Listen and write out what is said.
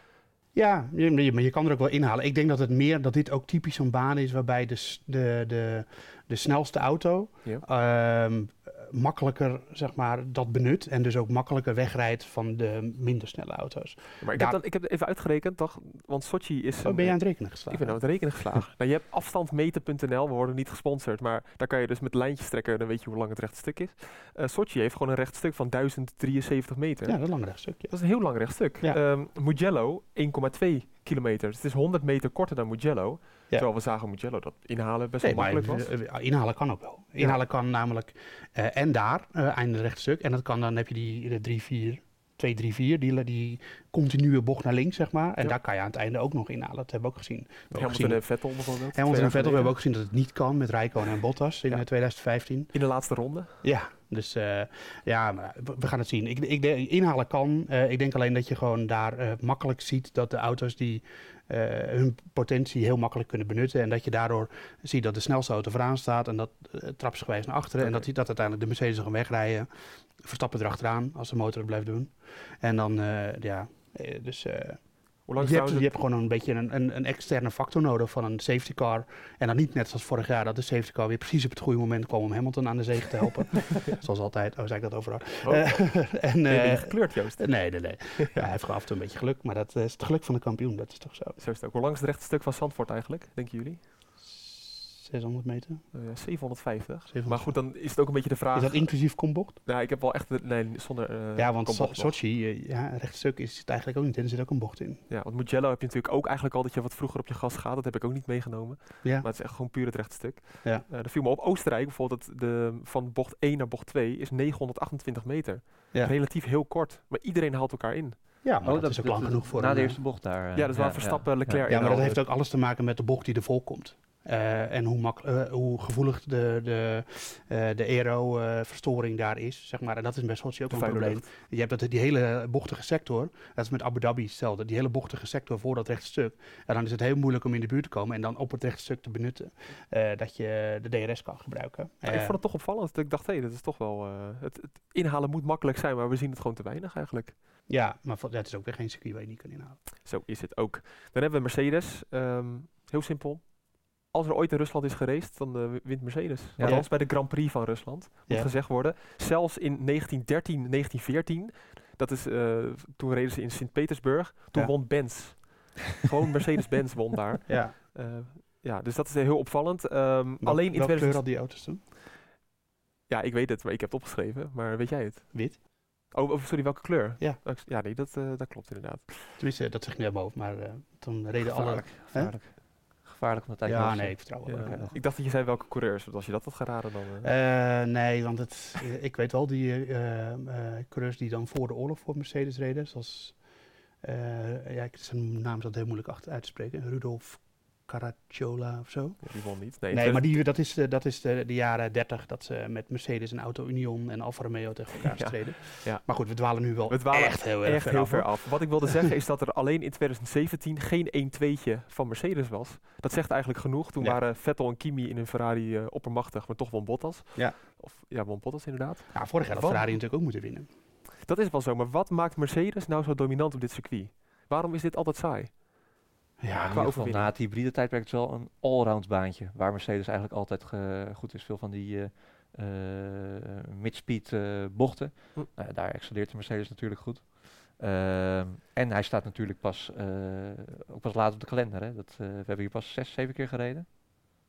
Ja, je- je- maar je kan er ook wel inhalen. Ik denk dat het meer dat dit ook typisch zo'n baan is waarbij de, s- de, de, de snelste auto Ja. ehm, makkelijker zeg maar, dat benut en dus ook makkelijker wegrijdt van de minder snelle auto's. Maar ik, Daar- heb dan, ik heb even uitgerekend, toch? Want Sochi is... Oh, een- ben je aan het rekenen geslagen? Ik ben aan het rekenen geslagen. nou, je hebt afstandmeten.nl, we worden niet gesponsord, maar daar kan je dus met lijntjes trekken en dan weet je hoe lang het rechte stuk is. Eh Sochi heeft gewoon een recht stuk van 1073 meter. Ja, dat lange rechtstukje. Dat is een heel lang rechtstuk. Ja. Ehm, Mugello, 1,2 kilometer. Dus het is 100 meter korter dan Mugello. Terwijl we zagen Mugello dat inhalen best Nee, wel maar makkelijk was. eh, eh, inhalen kan ook wel. Inhalen kan namelijk eh, en daar, eh einde rechtstuk. En dat kan dan heb je die 3, 4, 2, 3, 4, die, die continue bocht naar links, zeg maar. En Ja. daar kan je aan het einde ook nog inhalen. Dat hebben we ook gezien. We hebben ook Hamilton gezien en Vettel bijvoorbeeld. eh, En onze twee jaar en Vettel geleden. hebben ook gezien dat het niet kan met Rijkonen en Bottas in Ja. eh, 2015. In de laatste ronde. Ja. Dus eh, ja, maar we we gaan het zien. Ik, ik denk- inhalen kan. Eh, ik denk alleen dat je gewoon daar eh, makkelijk ziet dat de auto's die eh, hun potentie heel makkelijk kunnen benutten. En dat je daardoor ziet dat de snelste auto vooraan staat en dat eh, trapsgewijs naar achteren. En Oké. dat, die- dat uiteindelijk de Mercedes gaan wegrijden. Verstappen erachteraan als de motor het blijft doen. En dan, eh, ja, eh, dus... eh, Onlangs Je hebt, je trouwens- hebt gewoon een beetje een, een, een externe factor nodig van een safety car. En dan niet net zoals vorig jaar dat de safety car weer precies op het goede moment kwam om Hamilton aan de zege te helpen. zoals altijd. Oh, zei ik dat overal. Oh. Eh, en, Nee, ben je eh, gekleurd, Joost. nee, nee, nee. Ja, hij heeft gewoon af en toe een beetje geluk. Maar dat eh, is het geluk van de kampioen. Dat is toch zo. Zo is het ook. Hoe lang is het rechte stuk van Zandvoort eigenlijk, denken jullie? 600 meter. Eh, 750. 750. Maar goed, dan is het ook een beetje de vraag... Is dat inclusief kombocht? Nou, ik heb wel echt... de- Nee, zonder... eh, ja, want kombocht So- nog. Sochi, eh, ja, rechtstuk is het eigenlijk ook niet in. Er zit ook een bocht in. Ja, want Mugello heb je natuurlijk ook eigenlijk al dat je wat vroeger op je gas gaat. Dat heb ik ook niet meegenomen. Ja. Maar het is echt gewoon puur het rechtstuk. Ja. Eh, er viel me op Oostenrijk bijvoorbeeld dat de, van bocht 1 naar bocht 2 is 928 meter. Ja. Relatief heel kort. Maar iedereen haalt elkaar in. Ja, maar Oh, dat, is ook lang genoeg voor Na een, de eh, eerste bocht daar. eh, ja, dus waar Verstappen Leclerc Ja, maar dat inhaalde. heeft ook alles te maken met de bocht die ervoor komt. Eh, en hoe, mak- eh, hoe gevoelig de, de, eh, de aero-verstoring daar is, zeg maar. En dat is bij Sochi ook De een vuile probleem. Je hebt dat, die hele bochtige sector, dat is met Abu Dhabi hetzelfde. Die hele bochtige sector voor dat rechtstuk. En dan is het heel moeilijk om in de buurt te komen en dan op het rechtstuk te benutten. eh, dat je de DRS kan gebruiken. Ah, Ja, ik Eh, vond het toch opvallend. Ik dacht, hé, dat is toch wel... eh, het, het inhalen moet makkelijk zijn, maar we zien het gewoon te weinig eigenlijk. ja, maar vo- dat is ook weer geen circuit waar je niet kan inhalen. Zo is het ook. Dan hebben we Mercedes. Ehm, heel simpel. Als er ooit in Rusland is geraced, dan eh, wi- wint Mercedes. Ja. Althans bij de Grand Prix van Rusland, moet Ja. gezegd worden. Zelfs in 1913, 1914, dat is, eh, toen reden ze in Sint-Petersburg, toen Ja. won Benz. Gewoon Mercedes-Benz won daar. Ja, Eh, ja, dus dat is eh, heel opvallend. Ehm, alleen in welke kleur 2000... had die auto's toen? Ja, ik weet het, maar ik heb het opgeschreven. Maar weet jij het? Wit. Oh, oh, sorry, welke kleur? Ja. Oh, ik- Ja, nee, dat, eh, dat klopt inderdaad. Tenminste, dat zeg ik niet boven, maar eh, toen reden alle... Gevaarlijk. Gevaarlijk. Gevaarlijk om dat tijd Ja, nee, ik vertrouw wel. Ja. Ik, eh, Ik dacht dat je zei welke coureurs, want als je dat had geraden dan... eh, Eh, nee, want het, eh, ik weet wel die eh, eh, eh, coureurs die dan voor de oorlog voor Mercedes reden, zoals eh, ja, ik- zijn naam zat heel moeilijk achter uit te spreken, Rudolf Caracciola of zo. Ja, Die won niet. Nee, Nee, maar die, dat is, de, dat is de, de jaren 30 dat ze met Mercedes en Auto Union en Alfa Romeo tegen elkaar Ja, streden. ja. Maar goed, we dwalen nu wel We dwalen echt heel erg echt ver heel af, ver hoor. af. Wat ik wilde zeggen is dat er alleen in 2017 geen 1-2'tje van Mercedes was. Dat zegt eigenlijk genoeg. Toen Ja. waren Vettel en Kimi in hun Ferrari eh, oppermachtig, maar toch won Bottas. Ja. Of, ja, won Bottas inderdaad. Ja, vorig jaar had Wat? Ferrari natuurlijk ook moeten winnen. Dat is wel zo. Maar wat maakt Mercedes nou zo dominant op dit circuit? Waarom is dit altijd saai? Ja, in qua ieder geval overwinning. na het hybride tijdperk is het wel een allround baantje. Waar Mercedes eigenlijk altijd ge- goed is. Veel van die eh, eh, mid-speed eh, bochten. Hm. Nou ja, daar excelleert de Mercedes natuurlijk goed. Ehm, en hij staat natuurlijk pas, eh, ook pas laat op de kalender. Hè. Dat, eh, we hebben hier pas zes, zeven keer gereden.